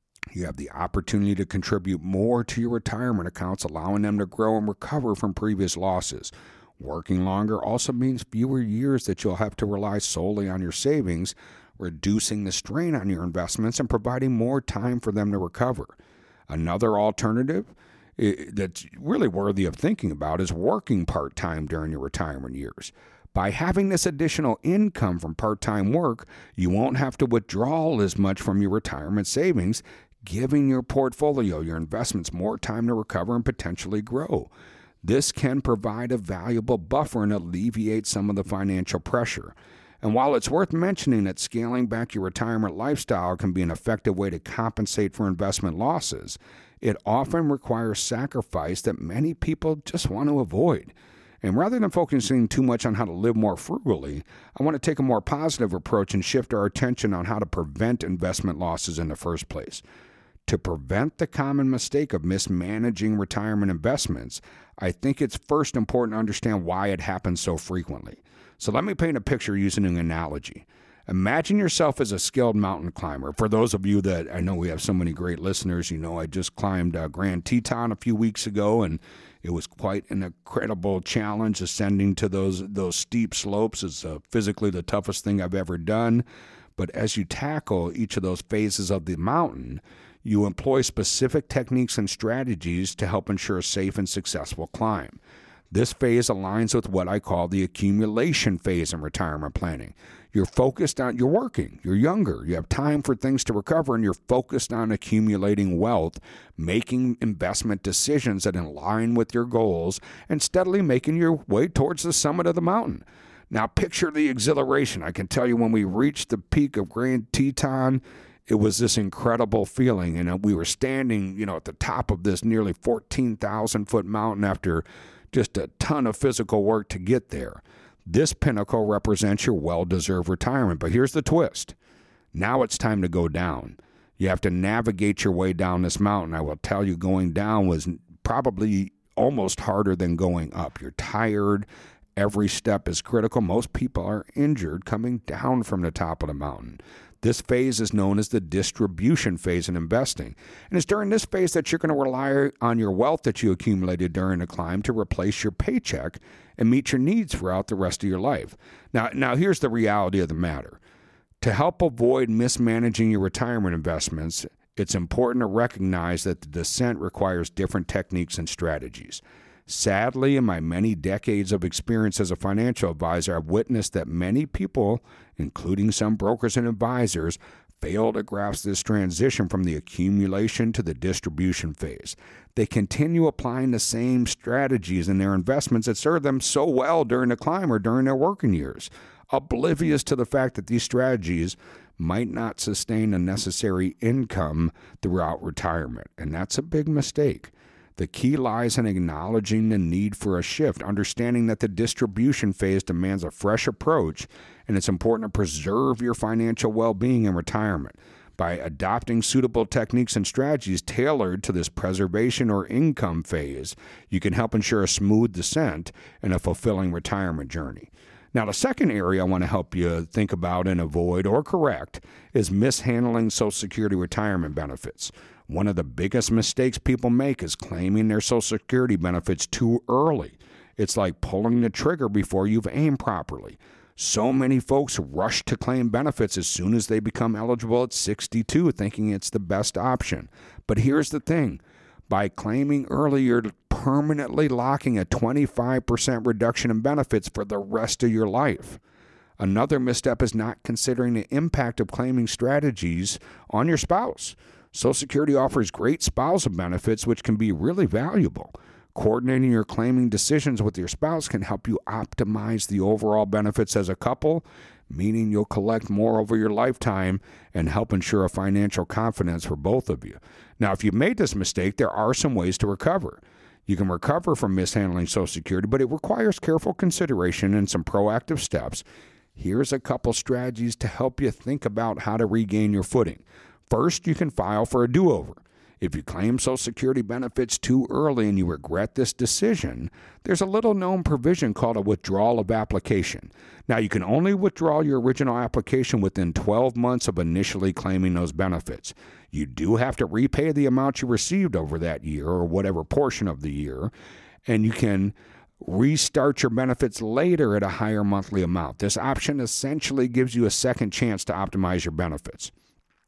you have the opportunity to contribute more to your retirement accounts, allowing them to grow and recover from previous losses. Working longer also means fewer years that you'll have to rely solely on your savings, reducing the strain on your investments and providing more time for them to recover. Another alternative eh, that's really worthy of thinking about is working part time during your retirement years. By having this additional income from part time work, you won't have to withdraw as much from your retirement savings, giving your portfolio, your investments, more time to recover and potentially grow. This can provide a valuable buffer and alleviate some of the financial pressure. And while it's worth mentioning that scaling back your retirement lifestyle can be an effective way to compensate for investment losses, it often requires sacrifice that many people just want to avoid. And rather than focusing too much on how to live more frugally, I want to take a more positive approach and shift our attention on how to prevent investment losses in the first place. To prevent the common mistake of mismanaging retirement investments, I think it's first important to understand why it happens so frequently. So let me paint a picture using an analogy. Imagine yourself as a skilled mountain climber. For those of you that I know we have so many great listeners, you know I just climbed uh, Grand Teton a few weeks ago, and it was quite an incredible challenge ascending to those those steep slopes. It's uh, physically the toughest thing I've ever done. But as you tackle each of those phases of the mountain, you employ specific techniques and strategies to help ensure a safe and successful climb. This phase aligns with what I call the accumulation phase in retirement planning. You're focused on, you're working, you're younger, you have time for things to recover, and you're focused on accumulating wealth, making investment decisions that align with your goals, and steadily making your way towards the summit of the mountain. Now, picture the exhilaration. I can tell you when we reached the peak of Grand Teton, it was this incredible feeling. And uh, we were standing, you know, at the top of this nearly 14,000 foot mountain after just a ton of physical work to get there. This pinnacle represents your well deserved retirement. But here's the twist now it's time to go down. You have to navigate your way down this mountain. I will tell you, going down was probably almost harder than going up. You're tired. Every step is critical. Most people are injured coming down from the top of the mountain. This phase is known as the distribution phase in investing. And it's during this phase that you're going to rely on your wealth that you accumulated during the climb to replace your paycheck and meet your needs throughout the rest of your life. Now, now here's the reality of the matter. To help avoid mismanaging your retirement investments, it's important to recognize that the descent requires different techniques and strategies. Sadly, in my many decades of experience as a financial advisor, I've witnessed that many people, including some brokers and advisors, fail to grasp this transition from the accumulation to the distribution phase. They continue applying the same strategies in their investments that served them so well during the climb or during their working years, oblivious to the fact that these strategies might not sustain the necessary income throughout retirement. And that's a big mistake. The key lies in acknowledging the need for a shift, understanding that the distribution phase demands a fresh approach, and it's important to preserve your financial well being in retirement. By adopting suitable techniques and strategies tailored to this preservation or income phase, you can help ensure a smooth descent and a fulfilling retirement journey. Now, the second area I want to help you think about and avoid or correct is mishandling Social Security retirement benefits. One of the biggest mistakes people make is claiming their Social Security benefits too early. It's like pulling the trigger before you've aimed properly. So many folks rush to claim benefits as soon as they become eligible at 62, thinking it's the best option. But here's the thing by claiming early, you're permanently locking a 25% reduction in benefits for the rest of your life. Another misstep is not considering the impact of claiming strategies on your spouse. Social Security offers great spousal benefits, which can be really valuable. Coordinating your claiming decisions with your spouse can help you optimize the overall benefits as a couple, meaning you'll collect more over your lifetime and help ensure a financial confidence for both of you. Now, if you've made this mistake, there are some ways to recover. You can recover from mishandling Social Security, but it requires careful consideration and some proactive steps. Here's a couple strategies to help you think about how to regain your footing. First, you can file for a do over. If you claim Social Security benefits too early and you regret this decision, there's a little known provision called a withdrawal of application. Now, you can only withdraw your original application within 12 months of initially claiming those benefits. You do have to repay the amount you received over that year or whatever portion of the year, and you can restart your benefits later at a higher monthly amount. This option essentially gives you a second chance to optimize your benefits.